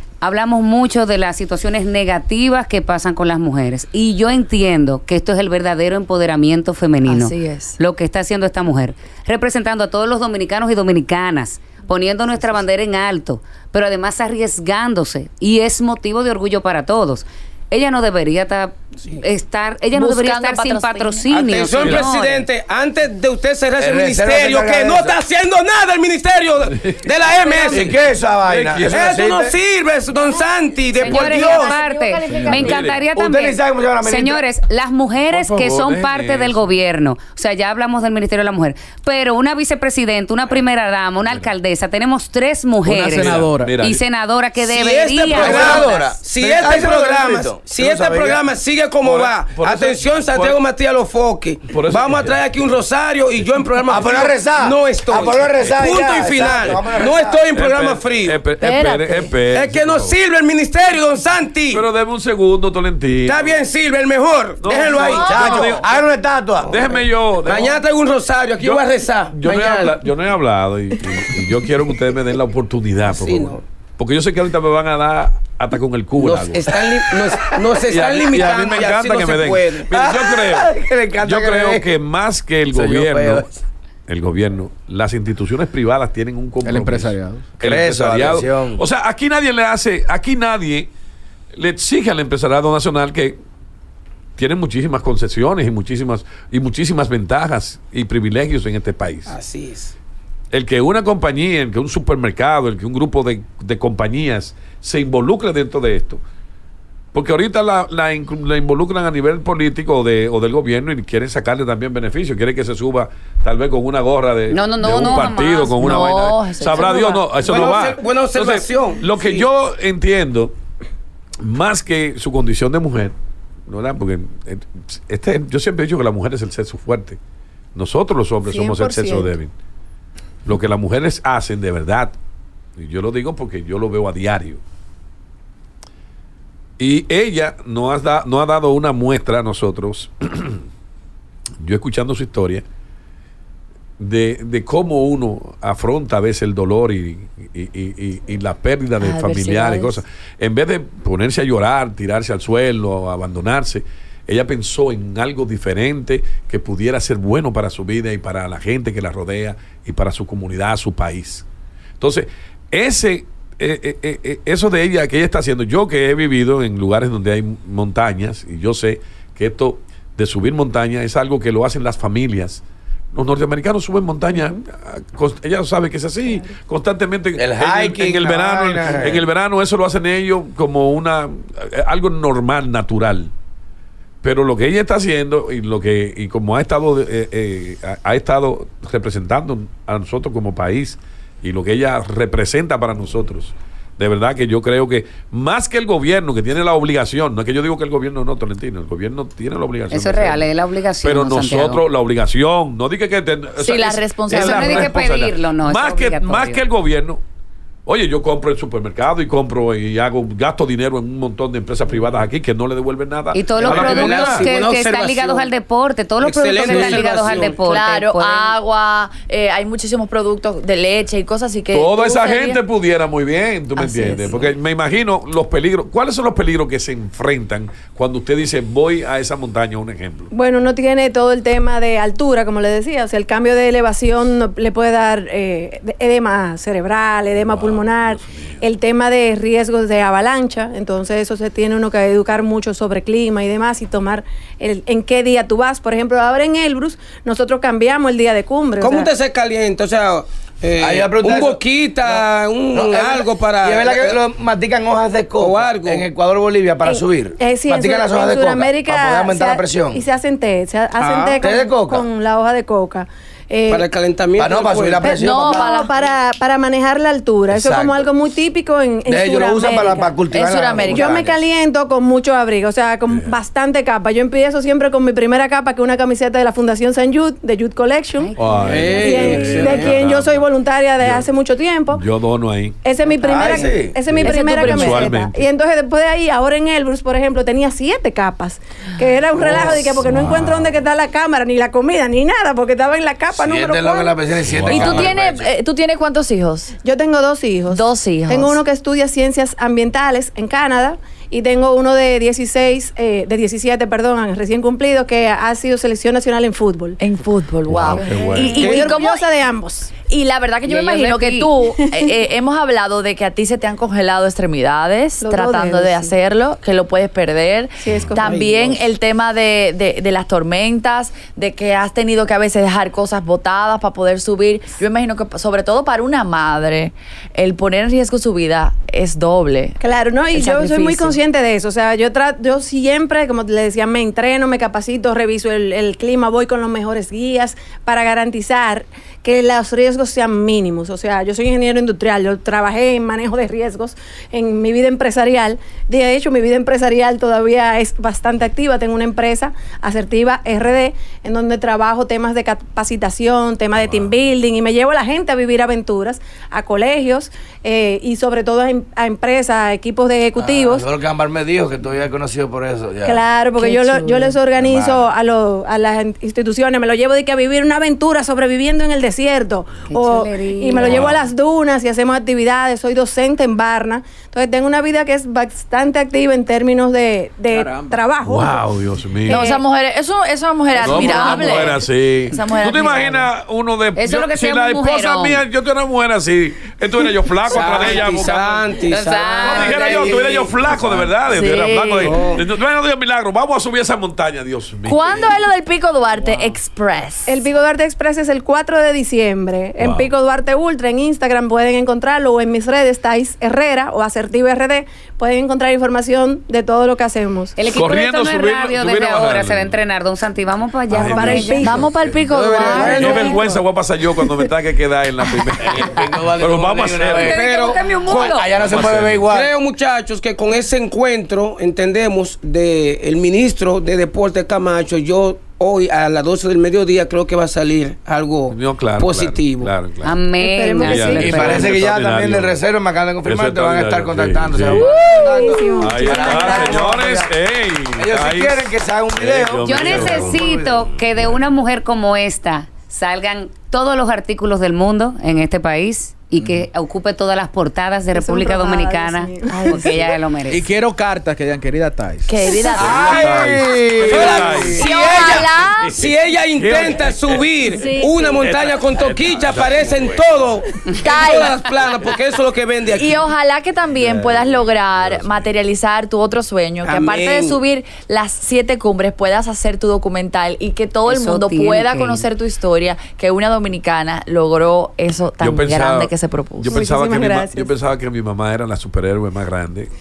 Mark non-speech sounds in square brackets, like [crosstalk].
hablamos mucho de las situaciones negativas que pasan con las mujeres y yo entiendo que esto es el verdadero empoderamiento femenino. Así es. Lo que está haciendo esta mujer, representando a todos los dominicanos y dominicanas, poniendo nuestra bandera en alto, pero además arriesgándose y es motivo de orgullo para todos. Ella no debería estar, estar ella no debería estar sin patrocinio. Atención, señores. presidente, antes de usted cerrar ese El reserva ministerio, que no está haciendo nada el ministerio de la ¿Y MS. qué es esa vaina? ¿Eso Eso no sirve? don Santi, de por Señores, Dios. aparte, me encantaría también. Señores, las mujeres que son parte del gobierno, o sea, ya hablamos del Ministerio de la Mujer, pero una vicepresidenta, una primera dama, una alcaldesa, tenemos tres mujeres senadora. Mira, y senadora que Si deberían. este programa, Senadora. si este programa. Si no este sabía. programa sigue como Por- va, por eso- atención Santiago por- Matías Lofoque, por eso- vamos a traer aquí un rosario y yo en programa A frío a rezar. no estoy. A poner a rezar Punto ya, y final. exacto, no estoy en programa Espe- frío. Espérate. espere, espere, es que no sirve el ministerio, don Santi. Pero deme un segundo, Tolentino. Está bien, sirve el mejor. No, Déjenlo ahí. no, hagan una estatua. Déjeme yo. déjame- Mañana traigo un rosario, aquí Yo- voy a rezar. Yo no, he Mañana. habla- yo no he hablado y, y- y yo quiero que ustedes me den la oportunidad, por Sí, favor. Porque yo sé que ahorita me van a dar hasta con el cubo. Nos están, li- nos, [laughs] nos Y a están mí- y a limitando. mí me encanta no que me den. Mira, yo [laughs] creo, yo que creo que más que el Soy gobierno, el gobierno, las instituciones privadas tienen un compromiso. El empresariado. El Creso, empresariado. atención. O sea, aquí nadie le hace, aquí nadie le exige al empresariado nacional que tiene muchísimas concesiones y muchísimas y muchísimas ventajas y privilegios en este país. Así es. El que una compañía, el que un supermercado, el que un grupo de, de compañías se involucre dentro de esto. Porque ahorita la, la, involucran a nivel político o, de, o del gobierno y quieren sacarle también beneficio. Quieren que se suba tal vez con una gorra de, No, no, no, de un no, partido, jamás. con una No, vaina. eso- Sabrá Dios, va. no, eso Buena no va. buena observación. Entonces, lo que Sí. yo entiendo, más que su condición de mujer, ¿verdad? Porque eh, este, yo siempre he dicho que la mujer es el sexo fuerte. Nosotros los hombres somos el sexo 100%. débil. Lo que las mujeres hacen de verdad, y yo lo digo porque yo lo veo a diario. Y ella no ha, da- no ha dado una muestra a nosotros, [clears throat] yo escuchando su historia, de, de cómo uno afronta a veces el dolor y, y- y- y- y la pérdida de familiares y cosas. En vez de ponerse a llorar, tirarse al suelo, abandonarse, ella pensó en algo diferente que pudiera ser bueno para su vida y para la gente que la rodea y para su comunidad, su país. Entonces, ese, eh, eh, eh, eso de ella que ella está haciendo, yo que he vivido en lugares donde hay montañas y yo sé que esto de subir montaña es algo que lo hacen las familias. Los norteamericanos suben montaña, ah, ella sabe que es así, constantemente. El En hiking, en el la verano, vaina. en el verano eso lo hacen ellos como una algo normal, natural. Pero lo que ella está haciendo y lo que y como ha estado eh, eh, ha, estado representando a nosotros como país y lo que ella representa para nosotros. De verdad que yo creo que más que el gobierno que tiene la obligación, no es que yo digo que el gobierno no, Tolentino, el gobierno tiene la obligación. Eso es real, es la obligación. Pero Santiago. nosotros la obligación, no diga que ten- o la es- responsabilidad. no hay que pedirlo, no, Más es que más que el gobierno. Oye, yo compro el supermercado y compro y hago gasto dinero en un montón de empresas privadas aquí que no le devuelven nada. Y todos a los la productos que, están ligados al deporte, todos los productos que Excelente están ligados al deporte. Claro, pueden- agua, eh, hay muchísimos productos de leche y cosas así que. Toda esa serías- gente pudiera muy bien, tú me Así entiendes. es. Porque me imagino los peligros. ¿Cuáles son los peligros que se enfrentan cuando usted dice voy a esa montaña, un ejemplo? Bueno, no tiene todo el tema de altura, como le decía. O sea, el cambio de elevación no- le puede dar eh, de- edema cerebral, edema pulmonar, el tema de riesgos de avalancha. Entonces, eso se tiene uno que educar mucho sobre clima y demás y tomar el, en qué día tú vas. Por ejemplo, ahora en Elbrus, nosotros cambiamos el día de cumbre. o ¿Cómo sea, usted se calienta? O sea, eh, un boquita, un No, es- algo para. Y es verdad que lo matican hojas de coco O algo. en Ecuador, Bolivia para en- subir. eh, sí, las hojas en de coca Sudamérica para poder aumentar la presión. Y se hacen té, se ha- hacen Ah, té, de coca. con la hoja de coca. Eh, Para el calentamiento. Para no, del para subir la presión. No. No, para, para manejar la altura. Eso es como algo muy típico en, en De ellos lo usan para, cultivar En Sudamérica. Yo me caliento con mucho abrigo, o sea, con bastante capa. Yo empiezo siempre con mi primera capa, que es una camiseta de la Fundación San Jude, de Jude Collection, de quien yo soy voluntaria de hace mucho tiempo. Yo dono ahí. Esa es mi primera, Ay, sí. esa es mi Esa es primera primera. camiseta. Y entonces después de ahí, ahora en Elbrus, por ejemplo, tenía siete capas. Que era un relajo de que porque no encuentro dónde que está la cámara, ni la comida, ni nada, porque estaba en la capa Siete lo que cuatro. la presión y siete ¿Y tú tienes, eh, tú tienes cuántos hijos? Yo tengo dos hijos. Dos hijos. Tengo uno que estudia ciencias ambientales en Canadá y tengo uno de 16, eh, de 17, perdón, recién cumplido, que ha sido selección nacional en fútbol. En fútbol, wow. Wow, qué bueno. Y, y- Muy orgullosa de ambos. y la verdad que yo Y me imagino que tú, [laughs] eh, eh, hemos hablado de que a ti se te han congelado extremidades Los tratando dedos, de sí. hacerlo, que lo puedes perder. Sí, es. También Dios. el tema de, de- de las tormentas, de que has tenido que a veces dejar cosas botadas para poder subir. Yo me imagino que sobre todo para una madre, el poner en riesgo su vida es doble. Claro, no, y yo soy muy sacrificio. Consciente de eso. O sea, yo tra- yo siempre, como le decía, me entreno, me capacito, reviso el, el clima, voy con los mejores guías para garantizar que los riesgos sean mínimos. O sea, yo soy ingeniero industrial, yo trabajé en manejo de riesgos en mi vida empresarial. De hecho, mi vida empresarial todavía es bastante activa. Tengo una empresa asertiva RD en donde trabajo temas de capacitación, temas de team building y me llevo a la gente a vivir aventuras, a colegios eh, y sobre todo a, em- a empresas, a equipos de ejecutivos. Ah, yo lo que Ámbar me dijo que tú habías conocido por eso. ya. Claro, porque Qué yo, lo- yo les organizo a, lo- a las instituciones, me lo llevo de que a vivir una aventura sobreviviendo en el desierto. O- y me lo llevo a las dunas y hacemos actividades. Soy docente en Barna. Entonces tengo una vida que es bastante activa en términos de, trabajo. Wow, Dios mío. No, esa mujer, eso, esa es una mujer No, pero una admirable. mujer así. Esa mujer ¿Tú te admirable. imaginas uno de. Eso es yo- lo que si la esposa mujerón. mía, yo tengo una mujer así. Estuviera yo flaco atrás de ella. Santi, Santi, Santi. No, dijera yo, estuviera yo flaco, de verdad. Sí. Flaco. de- Oh. de- Bueno, Dios milagro, vamos a subir esa montaña, Dios mío. ¿Cuándo es lo del Pico Duarte Express? El Pico Duarte Express es el 4 de diciembre. En. Pico Duarte Ultra, en Instagram pueden encontrarlo o en mis redes, Tais Herrera o Asertivo RD, pueden encontrar información de todo lo que hacemos. El equipo Corriendo, de subirlo- Radio subir desde ahora se va a entrenar. Don Santi, vamos para allá. Ay, con para el ella. pico. Vamos para el Pico Duarte. Qué vergüenza voy a pasar yo cuando me tenga que quedar en la primera. [laughs] Pero vamos a hacer. Pero. Allá no se puede ver igual. Creo, muchachos, que con ese encuentro entendemos de el ministro de Deporte Camacho, yo hoy a las 12 del mediodía creo que va a salir algo No, claro, positivo. Claro, claro, claro. Amén. Sí. Y parece que ya también de reserva me acaban de confirmar te van a estar contactando. sí, se sí. Ahí está, señores. Ey, Ellos ahí- quieren que se haga un video. Yo necesito que de una mujer como esta salgan todos los artículos del mundo en este país y que ocupe todas las portadas de República Dominicana [laughs] porque ella lo merece. Y quiero cartas que digan, querida Thais. Querida. ¡Ay! Ay. Si ella, si ella intenta subir Sí, una montaña con toquicha, aparece en todo, en todas las planas, porque eso es lo que vende aquí. Y ojalá que también puedas lograr materializar tu otro sueño, que aparte de subir las siete cumbres, puedas hacer tu documental y que todo el mundo pueda conocer tu historia, que una dominicana logró eso tan grande que se propuso. Yo pensaba que, Muchísimas mi gracias. yo pensaba que mi mamá era la superhéroe más grande.